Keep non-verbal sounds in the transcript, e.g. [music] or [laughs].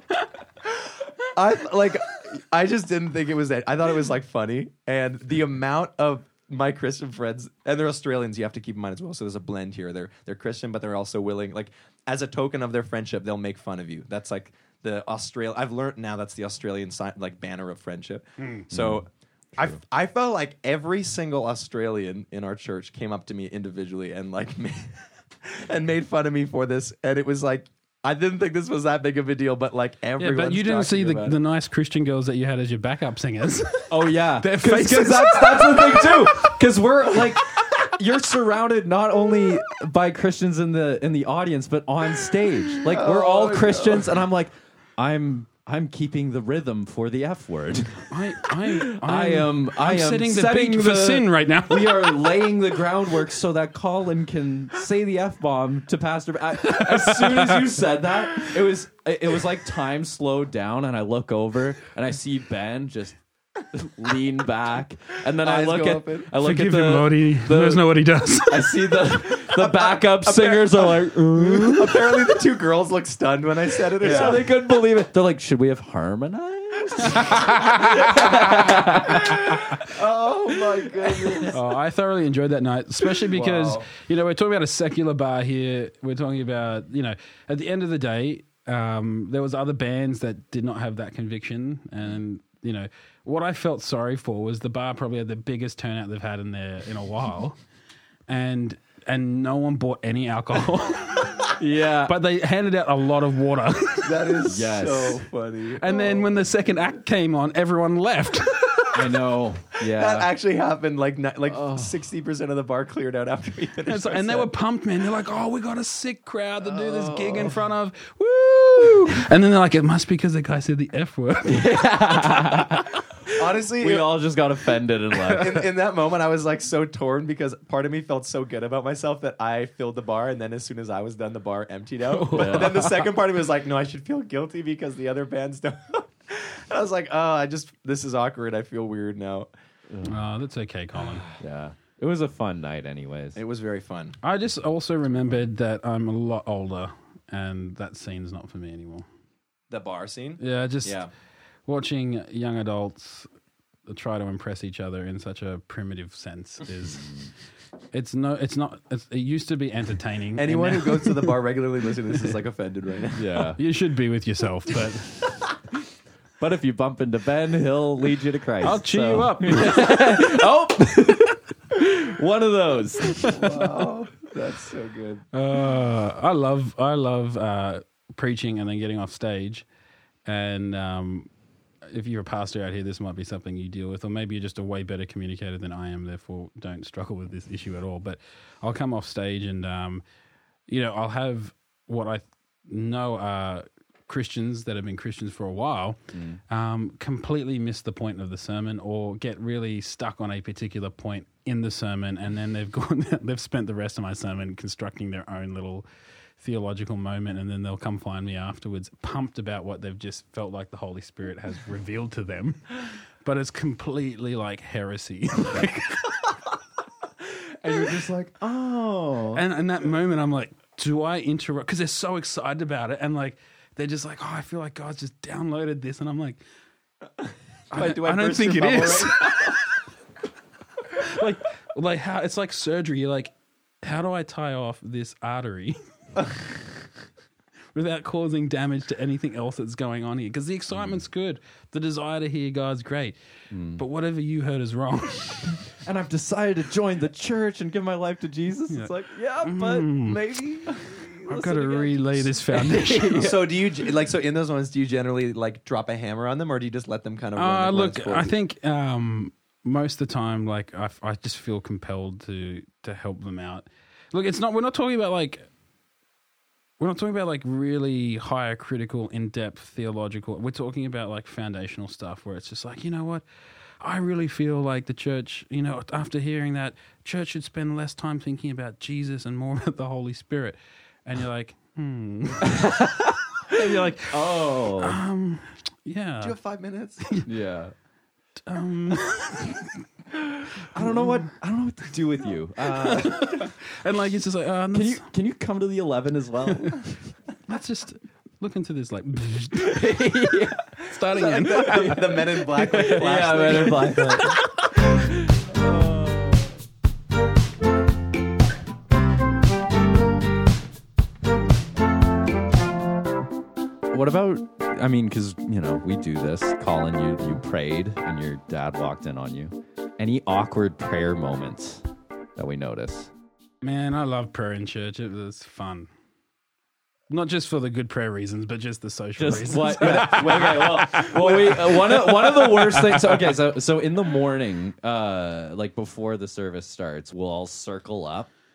I like I just didn't think it was that. I thought it was like funny and the amount of my Christian friends and they're Australians you have to keep in mind as well. So there's a blend here. They're they're Christian but they're also willing like as a token of their friendship they'll make fun of you. That's like the Australia I've learned now that's the Australian sign like banner of friendship. So I, I felt like every single Australian in our church came up to me individually and like [laughs] me and made fun of me for this and it was like I didn't think this was that big of a deal but like Yeah, everyone but you didn't see the, the nice Christian girls that you had as your backup singers. Oh yeah, because faces. that's that's the thing too. [laughs] Because we're like, you're surrounded not only by Christians in the in the audience, but on stage. Like we're all Christians, and I'm like, I'm I'm keeping the rhythm for the F word. I, [laughs] I, [laughs] I am I I'm am setting the beat for sin right now. we are laying the groundwork so that Colin can say the f bomb to Pastor. I, as soon as you said that, it was it was like time slowed down, and I look over and I see Ben just lean back, and then I Eyes look go at open. I look [laughs] Forgive at the, him, Lordy. He the- doesn't know what he does. I see the the backup singers are [laughs] like, [laughs] "Ooh." Apparently, the two girls looked stunned when I said it. Or so something. they couldn't believe it. They're like, should we have harmonized? Oh my goodness! Oh, I thoroughly enjoyed that night, especially because Wow. you know we're talking about a secular bar here. We're talking about you know at the end of the day, um, there was other bands that did not have that conviction, and you know what I felt sorry for was the bar probably had the biggest turnout they've had in there in a while, and and no one bought any alcohol, [laughs] Yeah, but they handed out a lot of water, [laughs] That is Yes. so funny. and then when the second act came on, everyone left. [laughs] I know. Yeah, that actually happened. Like ni- like sixty percent of the bar cleared out after we finished. And, so- our Oh. and they set. were pumped, man. They're like, oh, we got a sick crowd to do this gig in front of. Woo! And then they're like, it must be because the guy said the F word. honestly. we it- all just got offended and left. in, in that moment, I was like so torn because part of me felt so good about myself that I filled the bar, and then as soon as I was done, the bar emptied [laughs] out. But then the second part of me was like, no, I should feel guilty because the other bands don't. [laughs] and I was like, oh, I just this is awkward. I feel weird now. [laughs] oh, that's okay, Colin. Yeah. It was a fun night, anyways. It was very fun. I just also remembered that I'm a lot older and that scene's not for me anymore. The bar scene. Yeah, just Yeah. watching young adults try to impress each other in such a primitive sense [laughs] is. It's no, it's not. It's, it used to be entertaining. and Anyone now- who goes to the bar regularly listening to this [laughs] is like offended right now. [laughs] yeah. you should be with yourself, [laughs] but But if you bump into Ben, he'll lead you to Christ. I'll cheer so- you up. [laughs] Oh! One of those. [laughs] That's so good. Uh, I love I love uh, preaching and then getting off stage. And um, if you're a pastor out here, this might be something you deal with, or maybe you're just a way better communicator than I am. Therefore, don't struggle with this issue at all. But I'll come off stage and, um, you know, I'll have what I know are Christians that have been Christians for a while um, completely miss the point of the sermon or get really stuck on a particular point in the sermon, and then they've [laughs] gone, they've spent the rest of my sermon constructing their own little theological moment and then they'll come find me afterwards pumped about what they've just felt like the holy [laughs] spirit has revealed to them but it's completely like heresy [laughs] [laughs] and you're just like, oh, and in that moment i'm like do i interrupt because they're so excited about it and like they're just like oh i feel like god's just downloaded this and i'm like i [laughs] Like, don't, do I I don't burst think it your bubble is [laughs] [laughs] like like how it's like surgery you're like how do i tie off this artery without causing damage to anything else that's going on here because the excitement's good the desire to hear god's great but whatever you heard is wrong and I've decided to join the church and give my life to Jesus. It's like, yeah, but maybe. i've got to relay this foundation So do you g- like so in those ones? Do you generally like drop a hammer on them, or do you just let them kind of? run Uh, it- run its look, course? I think um, most of the time, like I, I just feel compelled to to help them out. Look, it's not. We're not talking about like. We're not talking about like really higher critical, in depth theological. We're talking about like foundational stuff where it's just like, you know what? I really feel like the church, you know, after hearing that, church should spend less time thinking about Jesus and more [laughs] about the Holy Spirit. And you're like, hmm. [laughs] and you're like, oh, yeah. Do you have five [laughs] minutes? yeah. um, I don't know what. [laughs] I don't know what to do with you. Uh, and like, it's just like, uh, Can you can you come to the eleven as well? Let's just look into this like [laughs] starting in. the, [laughs] the Men in Black. Like, Yeah, Men in Black. [laughs] what about? I mean, because you know we do this. Colin, you you prayed, and your dad walked in on you. Any awkward prayer moments that we notice? Man, I love prayer in church. It was fun. Not just for the good prayer reasons, but just the social reasons. what? [laughs] wait, wait, well, well we, uh, one of one of the worst things. Okay, so so in the morning, uh, like before the service starts, we'll all circle up,